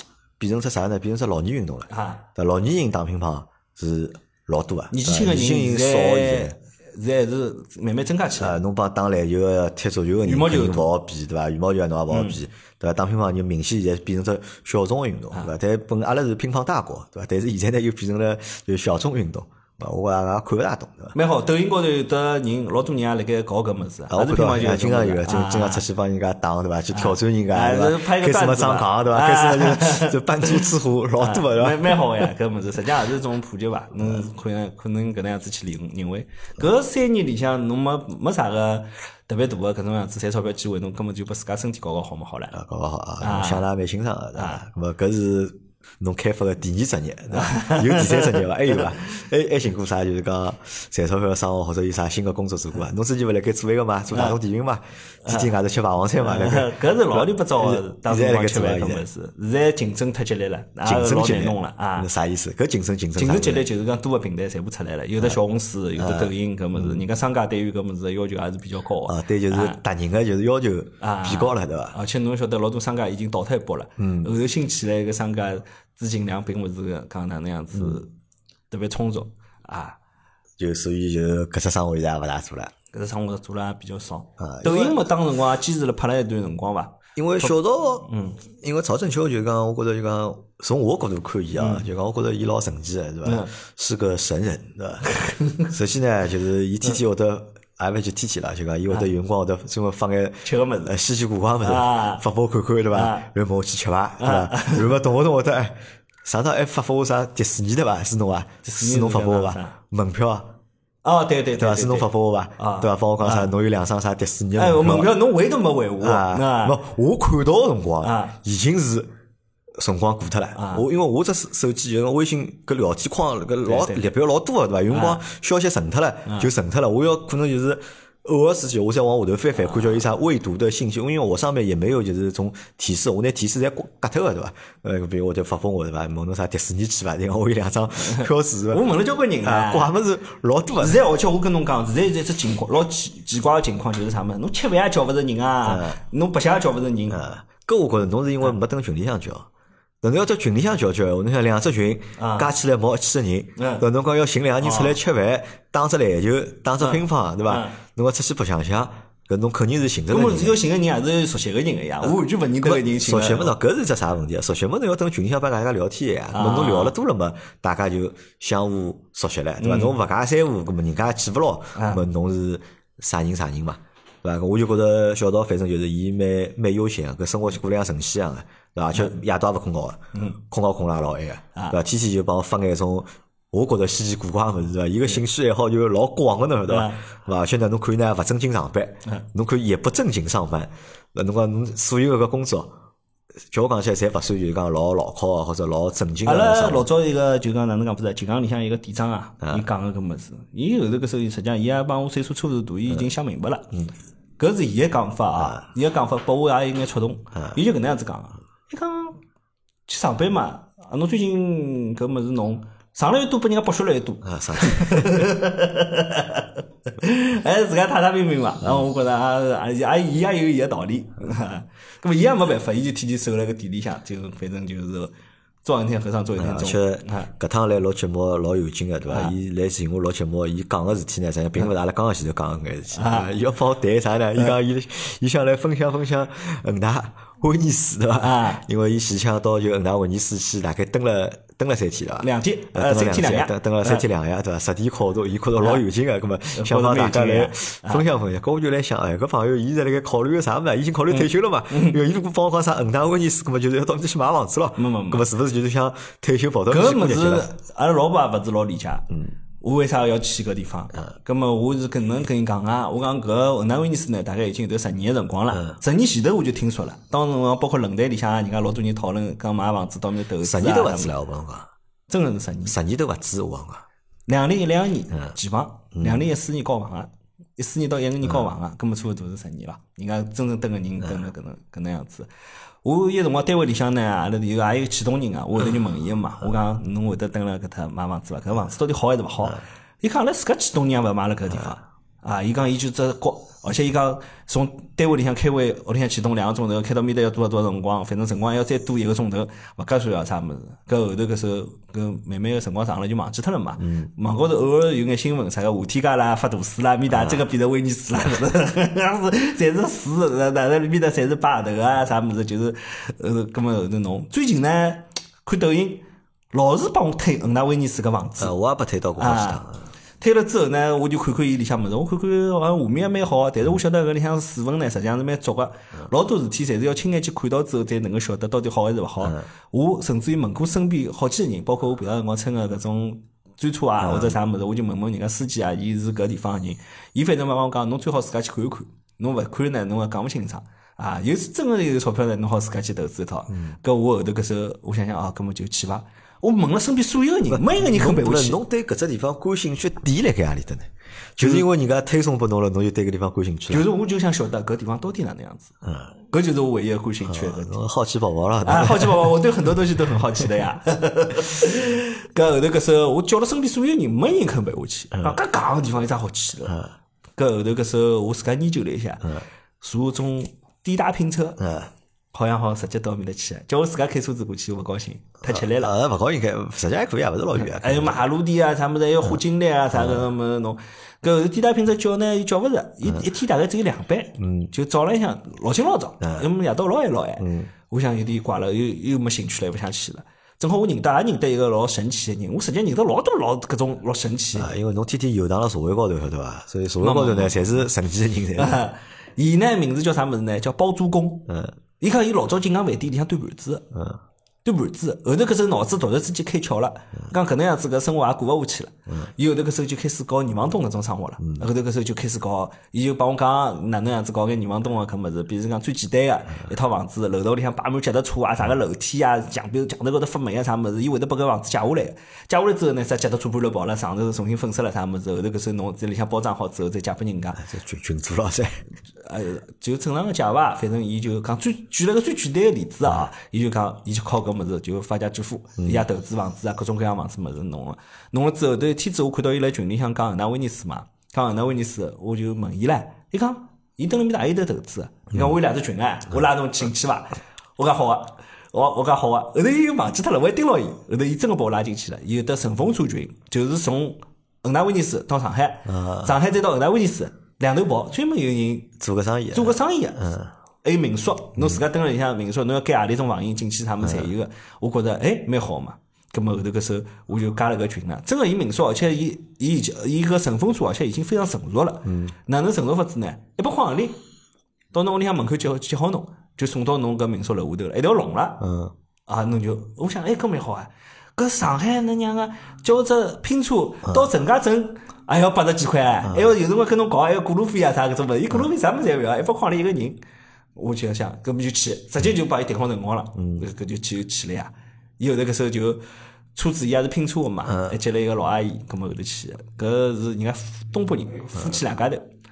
变成出啥呢？变成出老年运动了。啊，对老年人打乒乓是老多啊，年纪轻个啊人年轻人少现在在。现在是慢慢增加起啊，来。侬帮打篮球个、踢足球个人羽毛球嗯肯定勿好比，对伐？羽毛球啊侬也勿好比，对伐？打乒乓球明显现在变成只小众个运动，啊对伐？但本阿拉是乒乓大国，对伐？但是现在呢又变成了就是小众运动，对伐？我也也看勿大懂，对伐？蛮好，抖音高头有得人，老多人也辣盖搞搿物事，啊，我还是看乒到啊乓球有经常有种个，的就经常出去帮人家打，对伐？去挑战人家，啊就是对拍伐？开个什么段子张吧狂，对伐？啊开始么就 就扮猪吃虎， 老多个，啊对伐？蛮蛮好个呀，搿物事实际上也是一种普 及伐。嗯侬可能可能搿能样子去领认为，搿三年里向侬没没啥个特别大个搿种样子赚钞票机会，侬根本就把自家身体搞搞好嘛好了。 啊，搞搞好啊，想得也蛮欣赏个，对啊伐？咾么搿是侬开发个第二职业，对伐？有第三职业伐？还有伐？还还寻过啥？就是讲赚钞票生活或者有啥新个工作做过伐？啊侬之前勿辣盖做一个嘛，做大众点评嘛，天天外头吃霸王餐嘛，辣盖搿是老里八糟个，当现在时辣光盖吃做伐饭搿物事，现在竞争太激烈了，也竞是争老激难烈弄了啊那。啥意思？搿竞争竞争竞啥争意激思？烈就是讲多个平台全部出来了，有哎的小红书，有的抖音搿么嗯子，人家商家对于搿么子的要求还是比较高啊的。，对，就是达人个就是要求啊提高了，对伐？而且侬晓得老多商家已经淘汰一波了，嗯后头新起来一个商家资金量并勿是讲哪能样子嗯特别充足啊，就所以就搿只生活现在也勿大做了。搿只生活做了也比较少啊。抖音嘛，当辰光也坚持了拍了一段辰光伐，因为小道，嗯，因为曹正秋就讲，我觉得就讲，从我角度看伊嗯啊，就讲我觉得伊老神奇的，是吧？是个神人，对吧？ 首先呢，就是伊天天会得，也勿就天天啦，就讲伊会得嗯有辰光会得专门放眼吃个物事呃稀奇古怪物事啊发拨我看看，对吧？然后我去吃伐，对吧？然后动勿动会得哎，上趟还发拨我啥迪士尼对伐？是侬伐？士尼是侬发拨我是伐啥？门票啊哦，对对对对伐？对，是侬发对拨我伐？啊对伐？帮我讲啥？侬有两张啥迪士尼的哎，门门票票侬回都没回我，啊，那没，我看到个辰光啊已经是辰光过脱了，我因为我只手机用微信搿聊天框搿老列表老多个对伐？有辰啊光消息存脱了就存脱了，我要可能就是偶尔之间我再往下头翻啊翻，看叫有啥未读的信息，因为我上面也没有就是种提示，我拿提示侪割脱个对伐？呃，比如我就发疯我对伐？问侬啥迪士尼去伐？然后我有两张票子是伐？我问了交关人啊，啊。怪么子老多个。现在而且我跟侬讲，现在这只情况老奇奇怪个情况就是啥么？侬吃饭也叫勿着人啊，嗯侬白相也叫勿着人。搿我觉着侬是因啊为没登群里向叫，哪能要到群里向叫叫？闲话，侬想两只群加起来毛一千个人，啊嗯啊搿侬讲要寻两个人出来吃饭，打只篮球，打只乒乓，对伐嗯？侬要出去白相相，搿侬肯定是寻着根了本只人。有寻个人也是熟悉个人个呀，我完全勿认得个啊人寻熟了。悉嗯么呢？搿是只啥问题啊？熟悉么侬要等群里向帮大家聊天呀。咾么侬聊了多了么，大家就相互熟悉了，对嗯伐？侬勿加三胡，搿么人家也记勿牢，啊搿么侬是啥人啥人嘛，对伐？搿我就觉着小道反正就是伊蛮蛮悠闲个，搿生活过得像神仙一样个，对伐？而嗯且夜到也勿困觉个，困觉困了也老晚啊个，对伐？天天就帮我发眼种。我觉着稀奇古怪个物事对伐？伊嗯个兴趣爱好就老广个呢，对伐？啊对伐？而且呢，侬可以呢勿正经上班，嗯侬可以也不正经上班。那侬讲侬所有个工作，叫我讲起来，侪勿算就是讲老牢靠啊，或者老正经阿个拉啥老早一个就讲哪能讲不是，琴行里向一个店长啊，嗯伊讲个搿物事，伊后头搿时候实际上伊也帮我岁数差勿多大，伊已经想明白了。嗯�搿是伊个讲法啊，伊个讲法拨我也有眼触动。嗯伊就搿能样子讲个，伊讲去上班嘛，啊侬最近搿物事侬上了越多，拨人家剥削了越多，啊啥，哎自家太太平平嘛。然后我觉着啊也也伊也有伊个道理， 搿么伊也没办法，伊就天天守辣个店里向，就反正就是做一天和尚做一天而钟。且啊搿趟来录节目老有劲个对伐？伊来寻我录节目，伊讲个事体呢，实际上并勿是阿拉刚刚前头讲个搿眼事体，啊 伊要帮我谈啥呢？伊讲伊伊想来分享分享恒大威尼斯对伐啊？因为伊前腔到就恒大威尼斯去，大概蹲了蹲了三天啊了。两天，呃，呃，等三了天两两夜，等等了三天两夜，对伐？十点考到，伊觉着老有劲个，葛么想觉得帮蛮大有家劲来个分享分享。搿我就来想，哎，搿朋友伊在辣盖考虑个啥物事？已经考虑退休了嘛？因为伊如果帮我讲啥恒大威尼斯，葛么就是要到面去买房子咯。没没没葛么是勿是就是想退休跑到面去搿物过日子了？事，阿拉老婆也勿是老理解。嗯。我为啥要去搿地方？嗯葛末我是搿能跟伊讲啊，我讲搿河南威尼斯呢，大概已经有得十年个辰光嗯了。十年前头我就听说了，当时我包括论坛里向啊，人家老多人讨论讲买房子到面投资十啊年都勿止了，我帮侬讲，真个是十年。十年都勿止，我帮侬讲。两零一两年建房，两零一四年交房个，一四年到一五年交房个，根本差勿多是十年伐？人家真正蹲个人蹲了搿能搿能样子。我有辰光单位里向呢，阿拉有也有启动人个，我后头就问伊嘛，我讲侬会得蹲了搿搭买房子伐？搿房子到底好还是勿好？伊讲阿拉自家启动人也勿买了搿地方啊！伊讲伊就只觉，而且伊讲从单位里向开会，屋里向启动两个钟头，开到面搭要多少多少辰光，反正辰光要再多一个钟头，勿加算要啥物事。搿后头搿时候，搿慢慢个辰光长了就忘记脱了嘛。网高头偶尔有眼新闻，啥个夏天家啦发大水啦，面搭这个变成威尼斯啦， 搿是侪是水，哪哪里面搭侪是摆头啊啥物事，就是后头搿么后头弄。最近呢，看抖音老是帮我推恒大威尼斯搿房子。呃，我也拨推到过好几趟。啊推了之后呢，我就看看伊里向物事，我看看好像画面也蛮好，啊但是我晓得搿里向水分呢，实际上是蛮足个，老多事体侪是要亲眼去看到之后，才能够晓得到底好还是勿嗯好。我甚至于问过身边好几个人，包括我平常辰光乘个搿种专车嗯啊或者啥物事，我就问问人家司机啊，伊是搿地方个人，伊反正嘛帮我讲，侬最好自家去看一看，侬勿看呢，侬也讲勿清爽。啊，有真个有钞票呢，侬好自家去投资一套。嗯搿我后头搿时候，我想想啊，搿么就去伐。我问了身边所有个人，没一个人肯陪侬我不去是。侬对搿只地方感兴趣的点辣盖阿里搭呢？就是因为人家推送拨侬了，侬就对搿地方感兴趣了。就是我就想晓得搿地方到底哪能样子，嗯，搿就是我唯一的感兴趣的搿点。侬好奇宝宝了，对伐啊，好奇宝宝，我对很多东西都很好奇的呀。 搿后头搿时候，我叫了身边所有人，没人肯陪我去。啊，搿戆个地方有啥好去的？搿后头搿时候，我自家研究了一下，坐种滴答拼车，嗯呃好像好直接到面搭去的，叫我自家开车子过去，我勿高兴，太吃力了。呃，勿高兴，实际还可以，也啊勿是老远。还有马路的啊，啥么子，还要花精力啊，啥个么子弄。搿后地大拼车叫呢，又叫勿着，一一天大概只有两班，就早浪向老清老早，要么夜到老晚老晚。我想有点怪了，又又没兴趣了，又勿想去了。正好我认得也认得一个老神奇的人，我实际认得老多老搿种老神奇的啊，因为侬天天游荡辣社会高头，晓得伐？所以社会高头呢，侪是神奇的人 才。 伊呢名字叫啥物事呢？叫包租公。嗯，伊讲伊老早进俺饭店里向端盘子。嗯，端盘子，后头搿只脑子突然之间开窍了，讲搿能样子搿生活也过勿下去了。伊后头搿时候就开始搞阎王洞搿种生活了，后头搿时候就开始搞，伊就帮我讲哪能样子搞眼阎王洞啊搿物事，比如讲最简单个一套房子，楼道里向摆满脚踏车啊，啥个楼梯啊，墙壁墙头高头发霉啊啥物事，伊会得把搿房子借下来。借下来之后呢，啥脚踏车搬了跑了，上头重新粉饰了啥物事，后头搿时候侬在里向包装好之后再借拨人家。这群群主了噻，呃，就正常个借伐，反正伊就讲最举了个最简单个例子啊，伊就讲，伊就靠搿物事就发家致富，伊也投资房子啊，各种各样房子物事弄了，弄了之后，头一天子我看到伊辣群里向讲恒大威尼斯嘛，讲恒大威尼斯，我就问伊唻，伊讲，伊蹲辣面搭也有得投资，伊讲我有两只群哎，我拉侬进去伐？我讲好啊。我我讲好啊，后头伊又忘记脱了，我还盯牢伊，后头伊真个把我拉进去了，伊有得顺风车群，就是从恒大威尼斯到上海，上海再到恒大威尼斯，两头跑，专门有人做个生意，啊做个生意个，还有民宿，侬自家蹲辣里向民宿，侬要盖何里种房型进去，啥么侪有个。我觉着哎蛮好嘛。咁么后头搿时候我就加了个群了，真个伊民宿，而且伊伊已经伊搿顺风车，而且已经非常成熟了。哪能成熟法子呢？一百块行钿到侬屋里向门口接接好侬，就送到侬搿民宿楼下头了，一条龙了。嗯，啊，侬就我想，哎，搿蛮好啊！搿上海那娘个叫只拼车到陈家镇，还要八十几块啊，还要有辰光跟侬搞，还要过路费啊啥搿种物事，伊过路费啥物事侪勿要，一百块钿一个人。我就想，搿么就去，直接就帮伊定好辰光了，搿搿就去就去了呀。伊后头搿时候就车子伊也是拼车个嘛，还接了一个老阿姨，搿么后头去的，搿是人家夫东北人，夫妻两家头，